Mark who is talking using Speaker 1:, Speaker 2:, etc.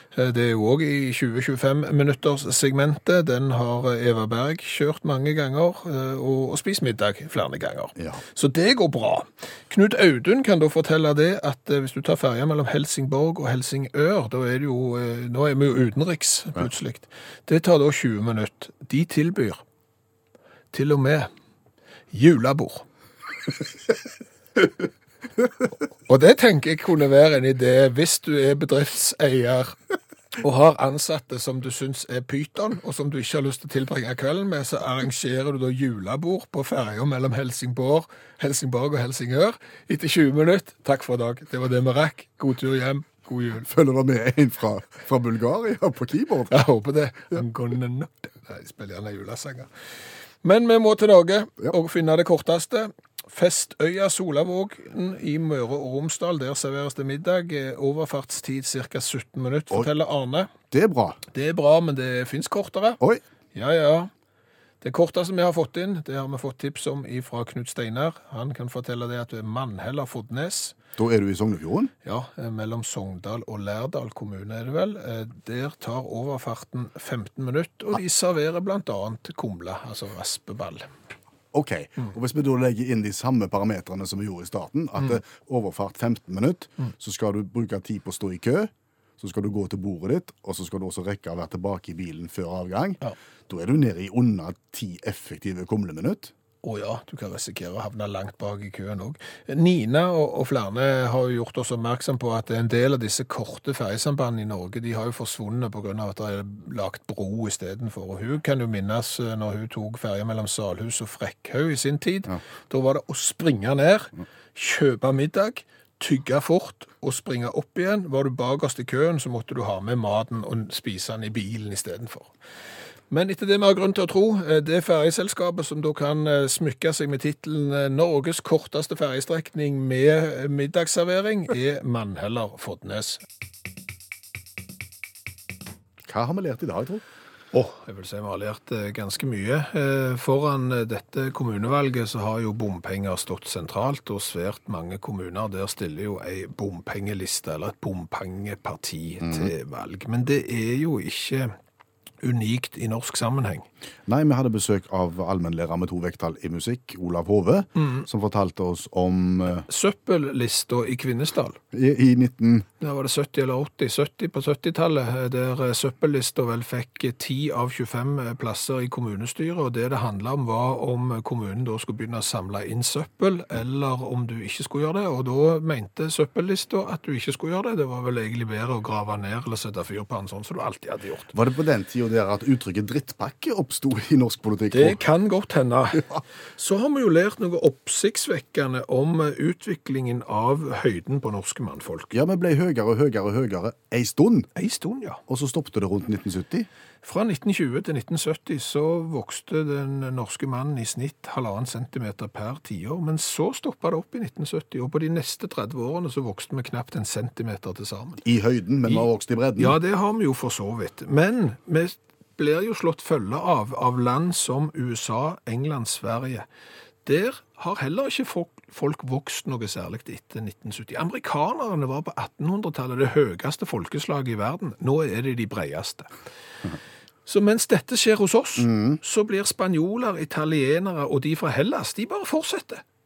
Speaker 1: Eh, Det er jo òg i 20-25 minutters segmentet. Den har eh, Eva Berg kjørt mange ganger, eh, og, og spist middag flere ganger.
Speaker 2: Ja.
Speaker 1: Så det går bra. Knut Audun kan da fortelle det at eh, hvis du tar ferja mellom Helsingborg og Helsingør, da er det jo eh, Nå er vi jo utenriks, plutselig. Det tar da 20 minutter. De tilbyr til og med julebord. Og det tenker jeg kunne være en idé hvis du er bedriftseier og har ansatte som du syns er pyton, og som du ikke har lyst til å tilbringe kvelden med, så arrangerer du da julebord på ferja mellom Helsingborg, Helsingborg og Helsingør. Etter 20 minutter, takk for i dag. Det var det vi rakk. God tur hjem. God jul.
Speaker 2: Følger det med en fra, fra Bulgaria på keyboard?
Speaker 1: Jeg håper det. I'm gonna knock. Nei, de spiller gjerne julesanger. Men vi må til Norge og finne det korteste. Festøya Solavågen i Møre og Romsdal. Der serveres det middag. Eh, Overfartstid ca. 17 minutter, forteller Arne.
Speaker 2: Det er bra.
Speaker 1: Det er bra, men det fins kortere.
Speaker 2: Oi,
Speaker 1: Ja, ja. Det korteste vi har fått inn, det har vi fått tips om fra Knut Steinar. Han kan fortelle det at Mannheller-Fodnes
Speaker 2: da er du i Sognefjorden.
Speaker 1: ja, eh, mellom Sogndal og Lærdal kommune er det vel. Eh, Der tar overfarten 15 minutter, og de serverer blant annet kumle, altså raspeball.
Speaker 2: Ok, og Hvis vi da legger inn de samme parametrene som vi gjorde i starten, at det er overfart 15 minutter, så skal du bruke tid på å stå i kø, så skal du gå til bordet ditt, og så skal du også rekke å være tilbake i bilen før avgang.
Speaker 1: Ja.
Speaker 2: Da er du nede i under ti effektive kumleminutt.
Speaker 1: Å ja, du kan risikere å havne langt bak i køen òg. Nina og, og flere har jo gjort oss oppmerksom på at en del av disse korte ferjesambandene i Norge de har jo forsvunnet pga. at det er lagt bro istedenfor. Og Hun kan jo minnes eh, når hun tok ferje mellom Salhus og Frekkhaug i sin tid. Da var det å springe ned, kjøpe middag, tygge fort og springe opp igjen. Var du bakerst i køen, så måtte du ha med maten og spise den i bilen istedenfor. Men etter det vi har grunn til å tro, eh, det ferjeselskapet som da kan eh, smykke seg med tittelen eh, 'Norges korteste ferjestrekning med eh, middagsservering', er Mannheller-Fodnes.
Speaker 2: Hva har vi lært i dag, tro?
Speaker 1: Åh, jeg vil si vi har lært eh, ganske mye. Eh, Foran eh, dette kommunevalget så har jo bompenger stått sentralt, og svært mange kommuner der stiller jo ei bompengeliste, eller et bompengeparti til valg. Men det er jo ikke unikt i norsk sammenheng.
Speaker 2: Nei, vi hadde besøk av allmennlærer med to vekttall i musikk, Olav Hove, som fortalte oss om eh,
Speaker 1: Søppellista i Kvinesdal.
Speaker 2: i, i 19...
Speaker 1: Da var det 70 eller 80, 70 på 70-tallet, eh, der eh, søppellista vel fikk eh, 10 av 25 eh, plasser i kommunestyret, og det det handla om var om eh, kommunen da skulle begynne å samle inn søppel, eller om du ikke skulle gjøre det, og da mente søppellista at du ikke skulle gjøre det. Det var vel egentlig bedre å grave ned eller sette fyr på den sånn som du alltid hadde gjort.
Speaker 2: Var det på den tida der at uttrykket 'drittpakke' oppsto i norsk politikk? Tor?
Speaker 1: Det kan godt hende. Så har vi jo lært noe oppsiktsvekkende om eh, utviklingen av høyden på norske mannfolk.
Speaker 2: Ja, vi ble høyere og høyere og høyere ei stund,
Speaker 1: Ei stund, ja.
Speaker 2: og så stoppet det rundt 1970.
Speaker 1: Fra 1920 til 1970 så vokste den norske mannen i snitt halvannen centimeter per tiår, men så stoppa det opp i 1970, og på de neste 30 årene så vokste vi knapt en centimeter til sammen.
Speaker 2: I høyden, men vi har vokst i bredden.
Speaker 1: Ja, det har vi jo for så vidt, men vi blir jo slått følge av av land som USA, England, Sverige. Der har heller ikke folk, folk vokst noe særlig etter 1970. Amerikanerne var på 1800-tallet det høyeste folkeslaget i verden. Nå er det de bredeste. Så mens dette skjer hos oss, så blir spanjoler, italienere og de fra Hellas, de bare fortsetter.